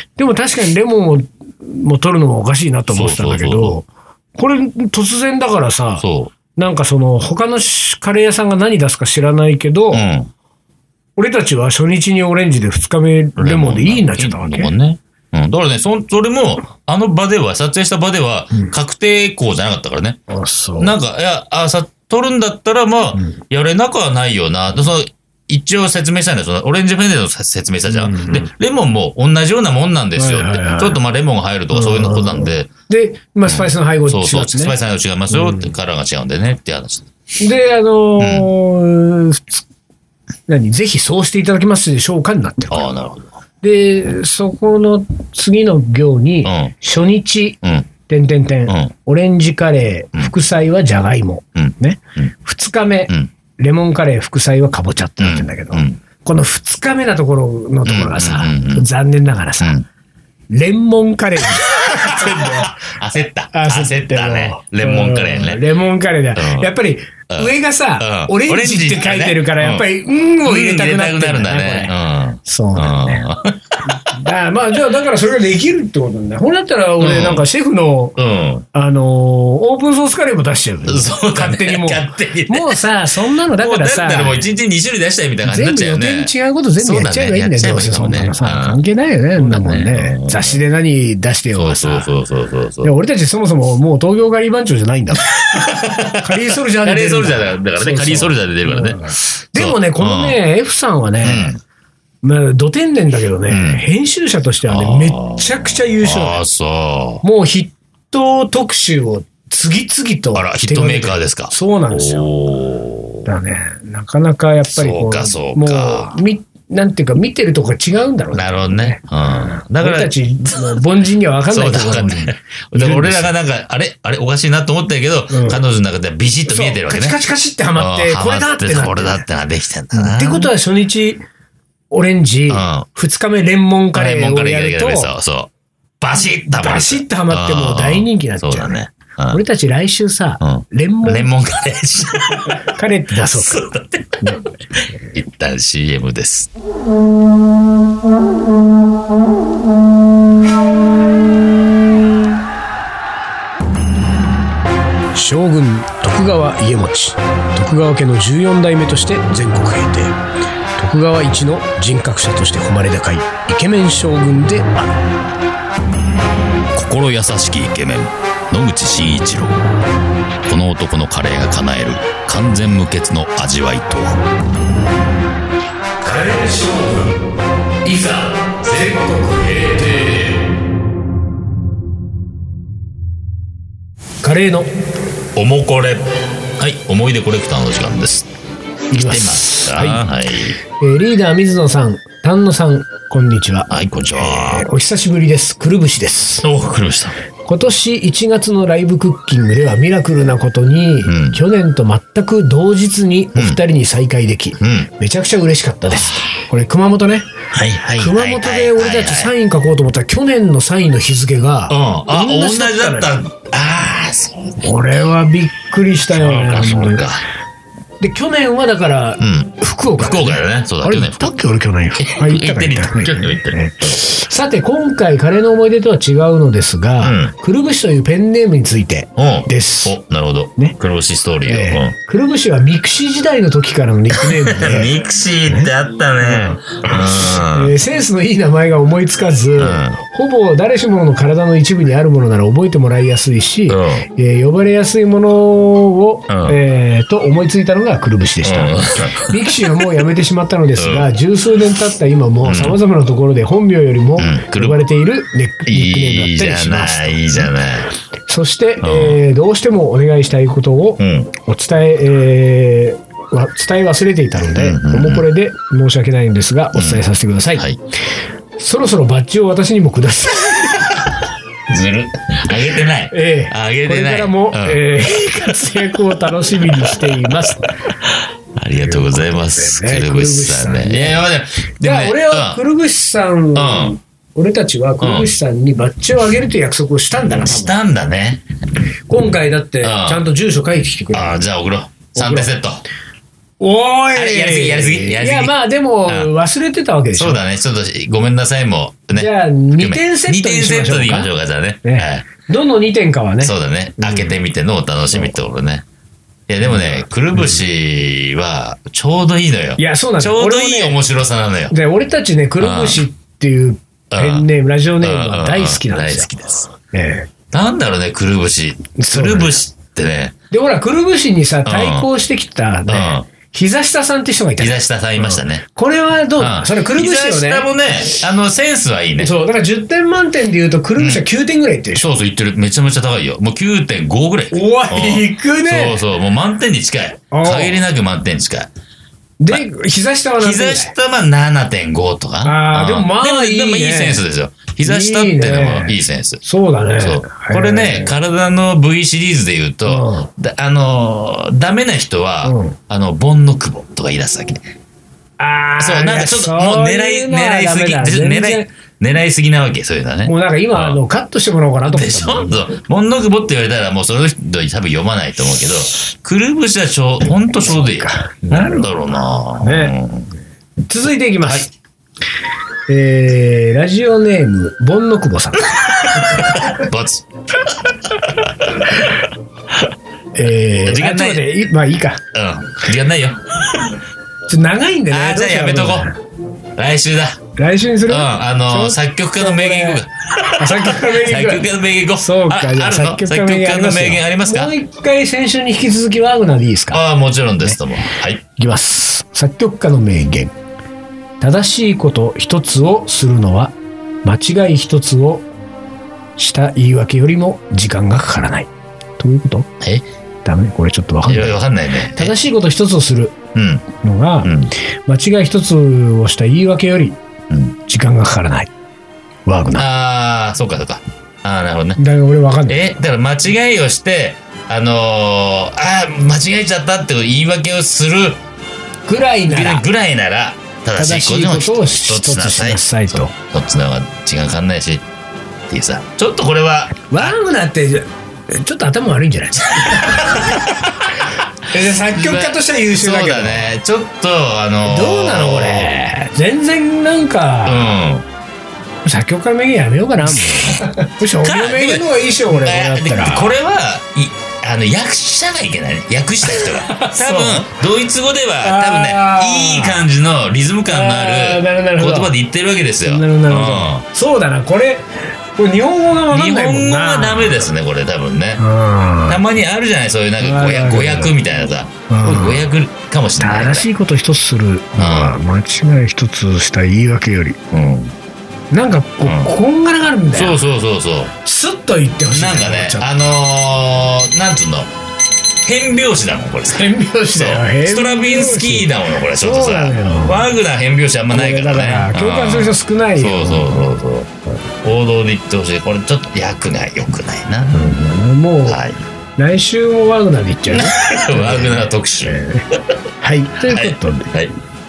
でも確かにレモンをもう取るのもおかしいなと思ってたんだけど、そうそうそこれ突然だからさ、そなんかその他のカレー屋さんが何出すか知らないけど、う。うん。俺たちは初日にオレンジで2日目レモンでいいになっちゃったわけいい。もんね。うん。だからね、そんそれも、あの場では、撮影した場では、確定校じゃなかったからね。あそうなんか、いや、あ、さ、撮るんだったら、まあ、やれなくはないよな。でその一応説明したんだよ。そのオレンジフェンデの説明したじゃん。うんうんで、レモンも同じようなもんなんですよって。はいはいはいちょっとまあ、レモンが入るとかそういうのことなんで、で、まあ、スパイスの配合違うそうね。そう、スパイスの違いますよって、カラーが違うんでねって話。で、あのーふつ何ぜひそうしていただきますでしょうかになってる。ああ、なるほど。で、そこの次の行に、うん初日、うん。点点う点ん、オレンジカレー、副菜はじゃがいも、うんねうん。二日目う、ん。レモンカレー、副菜はかぼちゃってなってんだけどうんうん、この二日目なところのところがさうんうんうんう、ん残念ながらうさ、ん。レモン カレー。焦った。焦ったね。レモンカレーうねん。レモンカレーだ。うんやっぱり、うん上がさ、うんオレンジって書いてるから、オレやっンぱジり、うんを入れたくなってうん入れたくなるんだこれね。そううん。なんだよ。だからまあ、じゃあ、だからそれができるってことなんだよ。ほんだったら、俺、うんなんかシェフの、うん。あのーオープンソースカレーも出しちゃうよ。そうだ勝ね手にもう。勝手にねもうさ、そんなのだもかうだらったさ、らもう一日二種類出したいみたいな感じにな全っ部ちゃ予定にうよね。違うこと全部やっちゃえばいいんだよ、そうだねどうせやっちゃそえばんいいなのかもねさ、うん関係ないよね、そんなもんねう。ん雑誌で何出してようそがうさ。そうそうそうそうそういや。俺たちそもそももう東京ガリバン長じゃないんだも んカリーソルジャーカでリ出ーるソんルジャーだからね、カリーソルジャーで出るからね。でもね、このね、F さんはね、まあ、土天然だけどね、うん編集者としてはあーね、めっちゃくちゃ優秀なのああ、そもうヒット特集を次々とう。あら、ヒットメーカーですか。そうなんですよ。おーだからね、なかなかやっぱりそうかそうかもうみ、なんていうか見てるとこが違うんだろうね。なるほどね。うん。だか俺ら、たち、凡人には分かんないそうだとこかろらにね。だから俺らがなんか、あれあれおかしいなと思ったけど、うん彼女の中ではビシッと見えてるわけね。そうカチカチカチってハマって、うんこれだってハなマこれだっ。っててのはできてんだな。ってことは初日、オレンジ、ん二日目レモンカレモーンをカレーやると、そうそう。バシッとハマるバシッとハマってもう大人気になっちゃうねんそうだね。うん俺たち来週さうん、レモレンモンカレー。カレーって出そうか。そうだね。一旦 CM です。将軍徳川家持徳川家の14代目として全国平定徳川一の人格者として誉れ高いイケメン将軍である心優しきイケメン野口真一郎この男のカレーが叶える完全無欠の味わいとはカレー勝負いざ全国平定カレーのおもこれはい思い出コレクターの時間ですいき出ま、ますしたはい、はいえーリーダー水野さん丹野さんこんにちはこんにちはお久しぶりですくるぶしですおわかりました今年1月のライブクッキングではミラクルなことに、うん去年と全く同日にお二人に再会でき、うんめちゃくちゃ嬉しかったですこれ熊本ねはいはい熊本で俺たちサイイン書こうと思ったら去年のサインの日付がうんあ同じだのっよたああそうこれはびっくりしたよねかそ本当うにかで去年はだから、うん福岡福岡だよねそうだあ去れ年行福っ岡たっけ俺去年あ行ったか行ってる行ったか行ってる行ってるねさて今回カレーの思い出とは違うのですが、くるぶしというペンネームについてうん。です。お、なるほど。ねね。黒牛ストーリーを。ええくるぶしはミクシー時代の時からのニックネームうんで、ミクシーってあったね。えーセンスのいい名前が思いつかず、んほぼ誰しもの体の一部にあるものなら覚えてもらいやすいし、うん。うん。えー呼ばれやすいものを、うんえーと思いついたのがくるぶしでした。うミクシーはもうやめてしまったのですが、十数年経った今も、様々なところで本名よりもんくる呼ばれているネックんニックネーいムだいじったりゃしまなす。い、いいじゃない。そして、んえーどうしてもお願いしたいことをうん。お伝え、えーわ伝え忘れていたので、うんうんうんもうこれで申し訳ないんですが、お伝えさせてください。はい。そろそろバッジを私にもください。ずる。あげてない。 ええあげてない。これからも、うんえー活躍を楽しみにしてい ます。ありがとうございます。ということくでねるぶしさんね。くるぶしさんねいやいや、でもじでもゃあね、俺はくるぶしさん、ん俺たちはくるぶしさんにバッジをあげるという約束をしたんだう、。なんしたんだね。今回だって、ちんゃんと住所書いてきてくれた。ああ、じゃあ送ろう。3点セット。おーあれやりすぎやりすぎやりすぎいや、まあでも、うん忘れてたわけでしょ。そうだね。ちょっとごめんなさいも。ね。じゃあ二点セットにしましょうか2点セットでいきましょうか、じゃあね。ねはいどの2点かはね。そうだね。開けてみてのお楽しみってことね。いや、でもね、くるぶしはちょうどいいのよ。いや、そうなんちだょうど俺いいもね面白さなのよ。で、俺たちね、くるぶしっていうペンネーム、ラジオネームうんは大好きなんですよ大好。きです。えなんだろうね、くるぶし。そくうだねるぶしってね、えで、ほら、くるぶしにさ、対抗してきたねうん、膝下さんって人がいたじゃん。膝下さんいましたね。これはどううだんそれ、くるぶしを膝ね。下もね、あの、センスはいいね。そう、だから10点満点で言うと、くるぶしは9点ぐらいいってるでしょ。そうそう言ってる。めちゃめちゃ高いよ。もう9.5ぐらい。おわうんいくねそうそう。もう満点に近い。おう限りなく満点に近い。で、膝下は何点ぐら膝い下は7.5とか。あーうんでもまあでもいいねでもいいセンスですよ。膝下ってのもいいセンス。そうだね。そう。はいこれね、、体の部位シリーズで言うと、だあのー、ダメな人は、うんあの、ボンノクボとか言い出すだけ。ああ、そう、なんかちょっと、もう狙い、狙いすぎ。ちょっと狙狙いい。、狙いすぎなわけ、そういうのはね。もうなんか今、あの、カットしてもらおうかなと思っでしたんだけど。ょそう。ボンノクボって言われたら、もうその人に多分読まないと思うけど、くるぶしはちょう、ほんとちょうどいい。なんだろうなねうん続いていきまはいす。えー、ラジオネーム、ボンノクボさん。バツ。えー、 時間ないあちょっと待っていまあいいか。うん。時間ないよ。ちょっと長いんでね。ああ、じどゃうしあよやうめとこかなう。来週だ。来週にすうん。るあちょっの、と作曲家の名言いこうか。あ作曲家の名言いく作曲家の名言いこう。そうあか、じゃああるの作作曲家曲の名言家の名言ありますかもう一回先週に引き続きワーグナーでいいですかああ、もちろんですとも。はい。いきます。作曲家の名言。正しいこと一つをするのは、間違い一つをした言い訳よりも時間がかからない。どういうことえダメこれちょっとわかいんなや、い。わかんないね。正しいこと一つをするうん。のが、うん。間違い一つをした言い訳よりうん時間がかからない。ワーグナー。ああ、そうかそうか。ああ、なるほどね。だから俺わかんない。え、だから間違いをして、あのー、ああ、間違えちゃったって言い訳をするぐらいなら、ぐらいなら、正正ししいいここととをを一一つつしなしさいな。さいと。一つなは時間かかんないし、っていうさ。ちょっとこれは、ワーグナーって、ちょっと頭悪いん じゃないですかえ作曲家としては優秀だけど。そうだね。ちょっと、あのーどうなのこれ。全然なんか、うん。作曲家の名言やめよ うかな、もう。むしろ俺の名言の方がいいっしょ、俺。これだったら。これはいあの訳者がいけないね訳した人 がそう多分ドイツ語では多分あねーいい感じのリズム感のああーなるほどなるるほ言ど葉で言ってるわけですよなるほどなるほうんど。そうだな、これ、これ日本語がわか日んないも本ん語な。はダメですねこれ多分ねうんたまにあるじゃないそういうなんかあ語るある訳語訳みたいなさうん語訳かもしれない正しいこと一つするのは間違い一つした言い訳よりうんなんかこうんうこんがらがるんだそようそうそうそうスッと言ってほしいなんかねちょっとあのーなんつうの変拍子だもんこれさ変拍子そうだよストラビンスキーだもんねこれちょっとそうさなのよワグナー変拍子あんまないからねだから共感するうん人少ないよそうそうそうそう行動で言ってほしいこれちょっと役が良くないな、うんもう はい来週もワグナーで行っちゃうよワグナー特集はいということではい